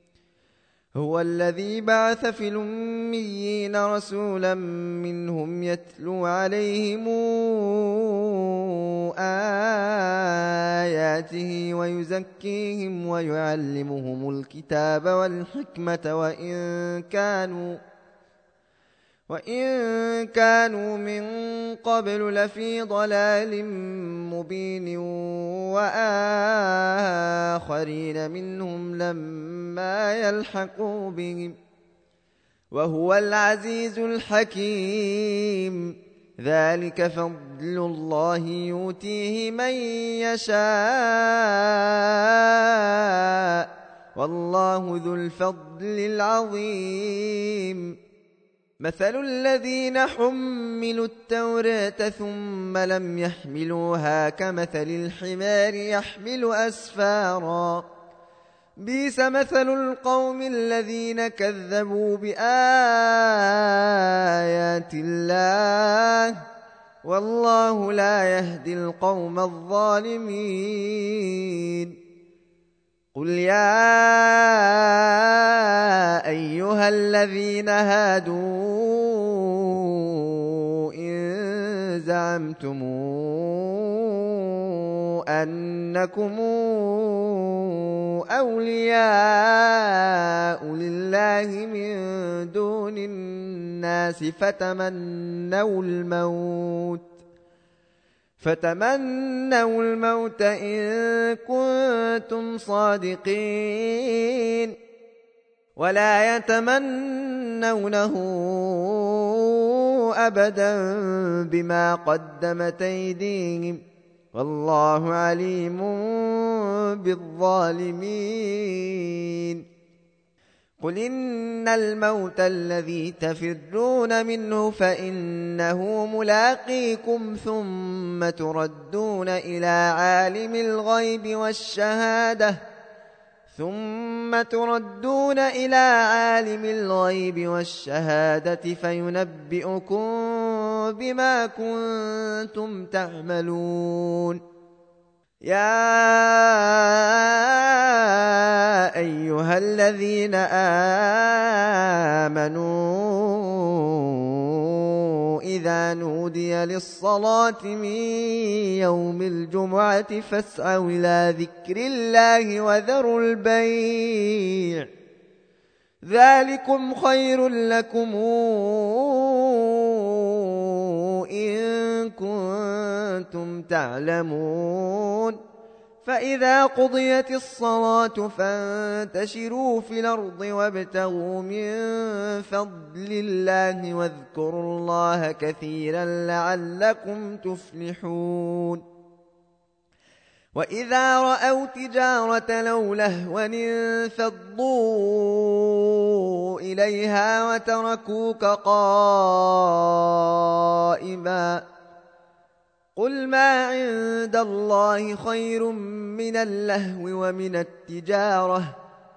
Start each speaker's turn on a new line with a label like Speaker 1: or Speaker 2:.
Speaker 1: هو الذي بعث في الأميين رسولا منهم يتلو عليهم آياته ويزكيهم ويعلمهم الكتاب والحكمة وإن كانوا وإن كانوا من قبل لفي ضلال مبين وآخرين منهم لما يلحقوا بهم وهو العزيز الحكيم ذلك فضل الله يؤتيه من يشاء والله ذو الفضل العظيم مثل الذين حملوا التوراة ثم لم يحملوها كمثل الحمار يحمل أسفارا. بيس مثل القوم الذين كذبوا بآيات الله. والله لا يهدي القوم الظالمين. قل يا أيها الذين هادوا زعمتم أنكم أولياء لله من دون الناس فتمنوا الموت فتمنوا الموت إن كنتم صادقين ولا يتمنونه أبدا بما قدمت أيديهم والله عليم بالظالمين. قل إن الموت الذي تفرون منه فإنه ملاقيكم ثم تردون إلى عالم الغيب والشهادة ثم تردون إلى عالم الغيب والشهادة فينبئكم بما كنتم تعملون يا أيها الذين آمنوا إذا نودي للصلاة من يوم الجمعة فاسعوا إلى ذكر الله وذروا البيع. ذلكم خير لكم إن كنتم تعلمون. فإذا قضيت الصلاة فانتشروا في الأرض وابتغوا من فضل الله واذكروا الله كثيرا لعلكم تفلحون. وإذا رأوا تجارة لو لهوا انفضوا إليها وتركوك قائما قل ما عند الله خير من اللهو ومن التجارة